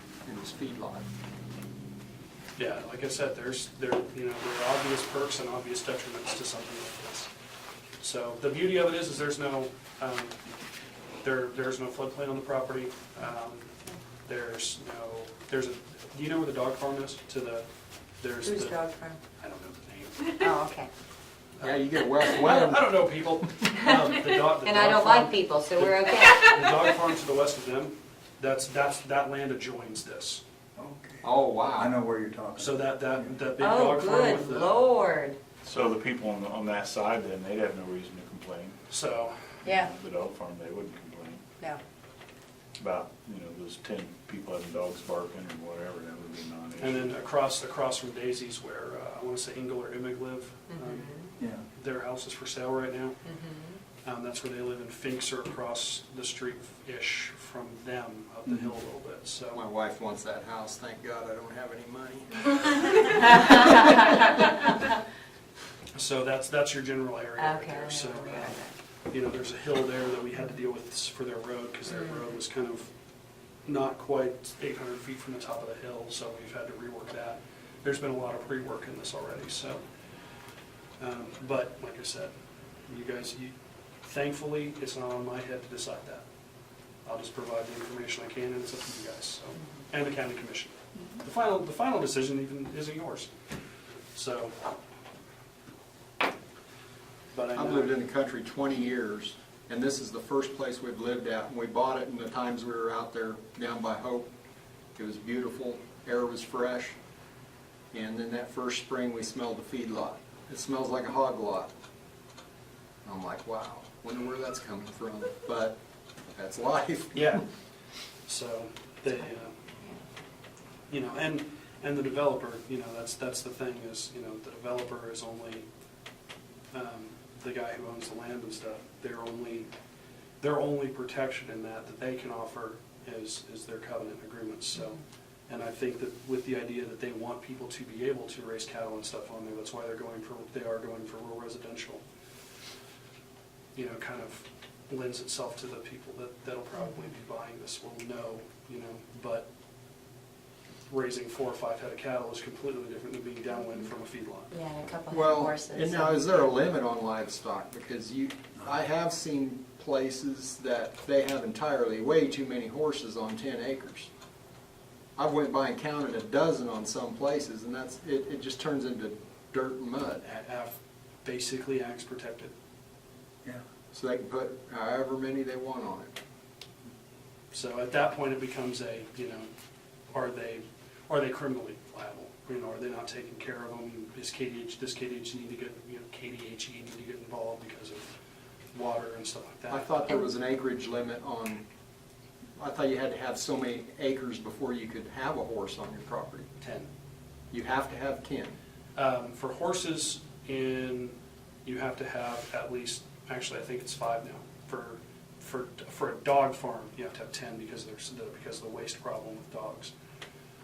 in this feedlot. Yeah, like I said, there's, there, you know, there are obvious perks and obvious detriments to something like this. So the beauty of it is, is there's no, um, there, there's no floodplain on the property. Um, There's no, there's a, do you know where the dog farm is? To the, there's Who's the, dog from? I don't know the name. Oh, okay. Yeah, you get West I don't, Wind, I don't know people. Um, the dog- the And I dog farm- don't like people, so we're okay. The dog farm to the west of them, that's, that's, that land adjoins this. Okay. oh, I wow. know where you're talking. So that, that, that big Oh, dog farm good with the. lord. So the people on, on that side then, they'd have no reason to complain. So, Yeah, The dog farm, they wouldn't complain no. about, you know, those ten people having dogs barking or whatever, that would be a And non-issue. then across, across from Daisy's where, uh, I wanna say Engel or Emig live, um, Yeah, their house is for sale right now. Um, that's where they live, and Finks are across the street-ish from them, up the hill a little bit, My so. wife wants that house, thank God I don't have any money. So that's, that's your general area right Okay. there, so, uh, you know, there's a hill there that we had to deal with s- for their road, cause their Mm-hmm. road was kind of not quite eight hundred feet from the top of the hill, so we've had to rework that. There's been a lot of pre-work in this already, so. Um, But, like I said, you guys, you- thankfully, it's not on my head to decide that. I'll just provide the information I can, and it's up to you guys, so, and the county commission. The final, the final decision even isn't yours, so. But I I've lived know, in the country twenty years, and this is the first place we've lived at, and we bought it in the times we were out there down by Hope. It was beautiful, air was fresh, and then that first spring, we smelled the feedlot. It smells like a hog lot. And I'm like, wow, wonder where that's coming from, but that's life. yeah, so, they, uh, you know, and, and the developer, you know, that's, that's the thing, is, you know, the developer is only, um, the guy who owns the land and stuff, their only, their only protection in that, that they can offer is, is their covenant agreements, so. And I think that with the idea that they want people to be able to raise cattle and stuff on there, that's why they're going for, they are going for rural residential. You know, kind of lends itself to the people that, that'll probably be buying this will know, you know, but raising four or five head of cattle is completely different than being downwind from a feedlot. Yeah, and a couple of Well, horses. and now, is there a limit on livestock? Because you, I have seen places that they have entirely way too many horses on ten acres. I've went by and counted a dozen on some places, and that's, it, it just turns into dirt and mud. A- af- Basically, acts protected. yeah. So they can put however many they want on it. So at that point, it becomes a, you know, are they, are they criminally liable? You know, are they not taking care of them? Is KDH, does KDH need to get, you know, KDHE E need to get involved because of water and stuff like that? I thought there was an acreage limit on, I thought you had to have so many acres before you could have a horse on your property. Ten. You have to have ten. Um, for horses in, you have to have at least, actually, I think it's five now. For, for, for a dog farm, you have to have ten because there's, the- because of the waste problem with dogs.